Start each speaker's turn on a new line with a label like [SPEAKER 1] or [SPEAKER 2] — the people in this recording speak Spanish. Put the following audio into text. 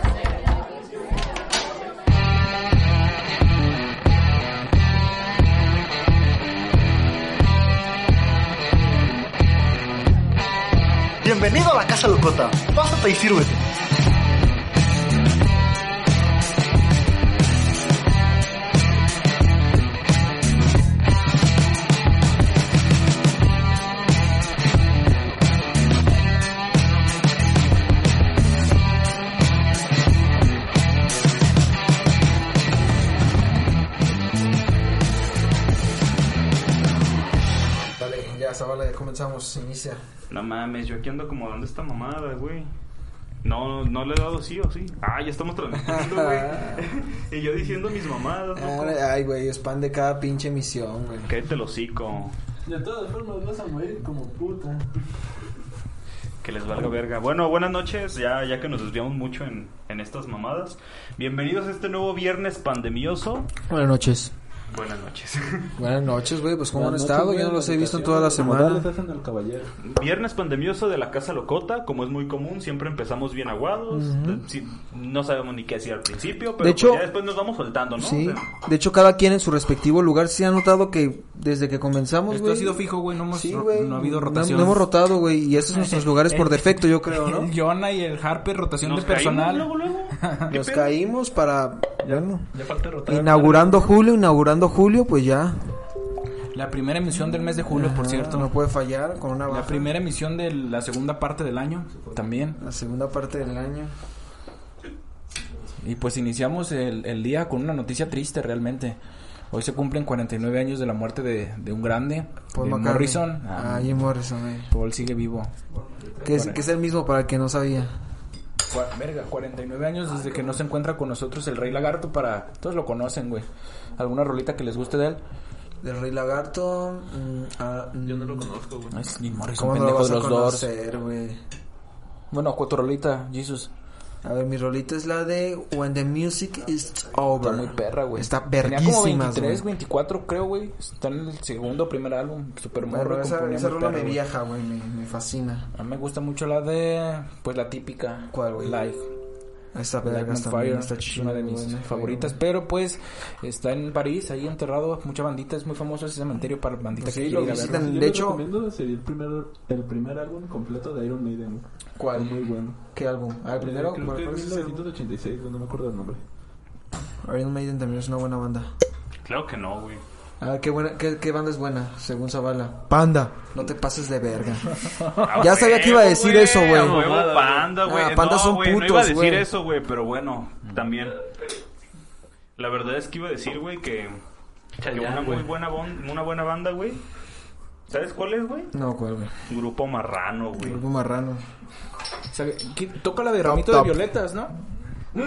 [SPEAKER 1] Bienvenido a la Casa Locota. Pásate y sírvete.
[SPEAKER 2] Dale, ya, Zabala, ya comenzamos, inicia.
[SPEAKER 3] No mames, yo aquí ando como dando esta mamada, güey. No, no le he dado sí o sí. Ah, ya estamos transmitiendo, güey. y yo diciendo mis mamadas, ¿no?
[SPEAKER 2] Ay, Ah, ay, güey, expande cada pinche misión, güey.
[SPEAKER 3] Cállate el hocico.
[SPEAKER 4] De todas formas vas a morir como puta.
[SPEAKER 3] Que les valga verga. Bueno, buenas noches, ya, ya que nos desviamos mucho en, en estas mamadas. Bienvenidos a este nuevo viernes pandemioso.
[SPEAKER 2] Buenas noches.
[SPEAKER 3] Buenas noches.
[SPEAKER 2] Buenas noches, güey, pues ¿cómo han
[SPEAKER 4] Buenas
[SPEAKER 2] estado?
[SPEAKER 4] noches,
[SPEAKER 2] Yo no
[SPEAKER 4] güey,
[SPEAKER 2] los he visto
[SPEAKER 4] invitación,
[SPEAKER 2] en toda la
[SPEAKER 4] como
[SPEAKER 2] semana.
[SPEAKER 4] tal, estás en el caballero.
[SPEAKER 3] Viernes pandemioso de la Casa Locota, como es muy común, siempre empezamos bien aguados. Sí, no sabemos ni qué decir al principio, pero
[SPEAKER 2] De
[SPEAKER 3] pues
[SPEAKER 2] hecho-
[SPEAKER 3] ya después nos vamos soltando, ¿no?
[SPEAKER 2] Sí,
[SPEAKER 3] O sea,
[SPEAKER 2] de hecho cada quien en su respectivo lugar sí ha notado que desde que comenzamos,
[SPEAKER 5] Esto
[SPEAKER 2] güey,
[SPEAKER 5] ha sido fijo, güey. No, hemos
[SPEAKER 2] sí,
[SPEAKER 5] ro-
[SPEAKER 2] güey,
[SPEAKER 5] no ha habido
[SPEAKER 2] no-
[SPEAKER 5] rotación.
[SPEAKER 2] No, hemos rotado, güey, y esos son nuestros lugares por defecto, yo creo, ¿no?
[SPEAKER 5] El Jonah y el Harper, rotación
[SPEAKER 3] nos
[SPEAKER 5] de personal.
[SPEAKER 3] caímos luego, luego. ¿Qué
[SPEAKER 2] Nos
[SPEAKER 3] pedo?
[SPEAKER 2] caímos para, bueno,
[SPEAKER 3] Ya falta rotar.
[SPEAKER 2] inaugurando julio, inaugurando julio, pues ya.
[SPEAKER 5] La primera emisión del mes de julio, por
[SPEAKER 2] Ajá,
[SPEAKER 5] cierto.
[SPEAKER 2] no puede fallar con una
[SPEAKER 5] La
[SPEAKER 2] baja.
[SPEAKER 5] primera emisión de la segunda parte del año también.
[SPEAKER 2] La segunda parte del año.
[SPEAKER 5] Y pues iniciamos el, el día con una noticia triste realmente. Hoy se cumplen 49 años de la muerte de, de un grande,
[SPEAKER 2] Paul
[SPEAKER 5] de
[SPEAKER 2] McCartney.
[SPEAKER 5] Morrison.
[SPEAKER 2] Ah,
[SPEAKER 5] Ah,
[SPEAKER 2] Jim Morrison, güey.
[SPEAKER 5] Paul sigue vivo.
[SPEAKER 2] Que es, que es el mismo para el que no sabía.
[SPEAKER 5] Cua- Verga, 49 años desde que no se encuentra con nosotros el Rey Lagarto para... Todos lo conocen, güey. ¿Alguna rolita que les guste de él?
[SPEAKER 2] Del Rey Lagarto. Yo no lo conozco.
[SPEAKER 5] No, es Jim Morrison,
[SPEAKER 2] ¿Cómo no lo
[SPEAKER 5] pendejo
[SPEAKER 2] vas
[SPEAKER 5] de
[SPEAKER 2] a
[SPEAKER 5] los dos.
[SPEAKER 2] conocer, güey?
[SPEAKER 5] Bueno, cuatro rolita, Jesus.
[SPEAKER 2] A ver, mi rolita es la de When the Music is Over.
[SPEAKER 5] Está muy perra, güey.
[SPEAKER 2] Está
[SPEAKER 5] Tenía como
[SPEAKER 2] verguísimas,
[SPEAKER 5] 23,
[SPEAKER 2] güey.
[SPEAKER 5] 24, creo, güey. Está en el segundo primer álbum. Super
[SPEAKER 2] Bueno, esa, esa rola me viaja, güey. Me, me fascina.
[SPEAKER 5] A mí me gusta mucho la de... Pues la típica.
[SPEAKER 2] ¿Cuál, güey?
[SPEAKER 5] Live.
[SPEAKER 2] Esta
[SPEAKER 5] Live
[SPEAKER 2] verga
[SPEAKER 5] on
[SPEAKER 2] también
[SPEAKER 5] Fire.
[SPEAKER 2] está
[SPEAKER 5] es
[SPEAKER 2] chida.
[SPEAKER 5] una de mis favoritas. Pero, pues, está en París, ahí enterrado. Mucha bandita. Es muy famoso ese cementerio para bandita
[SPEAKER 2] Sí,
[SPEAKER 5] que
[SPEAKER 2] lo
[SPEAKER 5] quiere ir a verlo.
[SPEAKER 2] visitan.
[SPEAKER 4] Yo
[SPEAKER 2] De
[SPEAKER 4] les
[SPEAKER 2] hecho-
[SPEAKER 4] recomiendo recibir el primer, el primer álbum completo de Iron Maiden. Es muy
[SPEAKER 2] ¿Cuál?
[SPEAKER 4] bueno.
[SPEAKER 2] ¿Qué álbum? Ah, el primero.
[SPEAKER 4] Creo
[SPEAKER 2] ¿cuál
[SPEAKER 4] que
[SPEAKER 2] fue?
[SPEAKER 4] es 1986, güey, no me acuerdo el nombre.
[SPEAKER 2] Iron Maiden también es una buena banda.
[SPEAKER 3] Claro que no, güey.
[SPEAKER 2] Ah, qué, buena, qué, qué banda es buena, según Zavala. Panda. No te pases de verga. Ya sabía que iba a decir
[SPEAKER 3] Huevo,
[SPEAKER 2] eso, güey.
[SPEAKER 3] huevo, Panda, güey.
[SPEAKER 2] Ah, Panda
[SPEAKER 3] no,
[SPEAKER 2] son
[SPEAKER 3] güey, No iba a
[SPEAKER 2] putos,
[SPEAKER 3] decir
[SPEAKER 2] güey.
[SPEAKER 3] eso, güey, pero bueno, también. La verdad es que iba a decir, güey, que, que una muy buena, bon- una buena banda, güey. ¿Sabes cuál es, güey?
[SPEAKER 2] No, cuál, güey.
[SPEAKER 3] Grupo Marrano, güey.
[SPEAKER 2] Grupo Marrano.
[SPEAKER 5] ¿Sabe? ¿Qué- Toca la de Ramito
[SPEAKER 2] Top,
[SPEAKER 5] de
[SPEAKER 2] top.
[SPEAKER 5] Violetas, ¿no?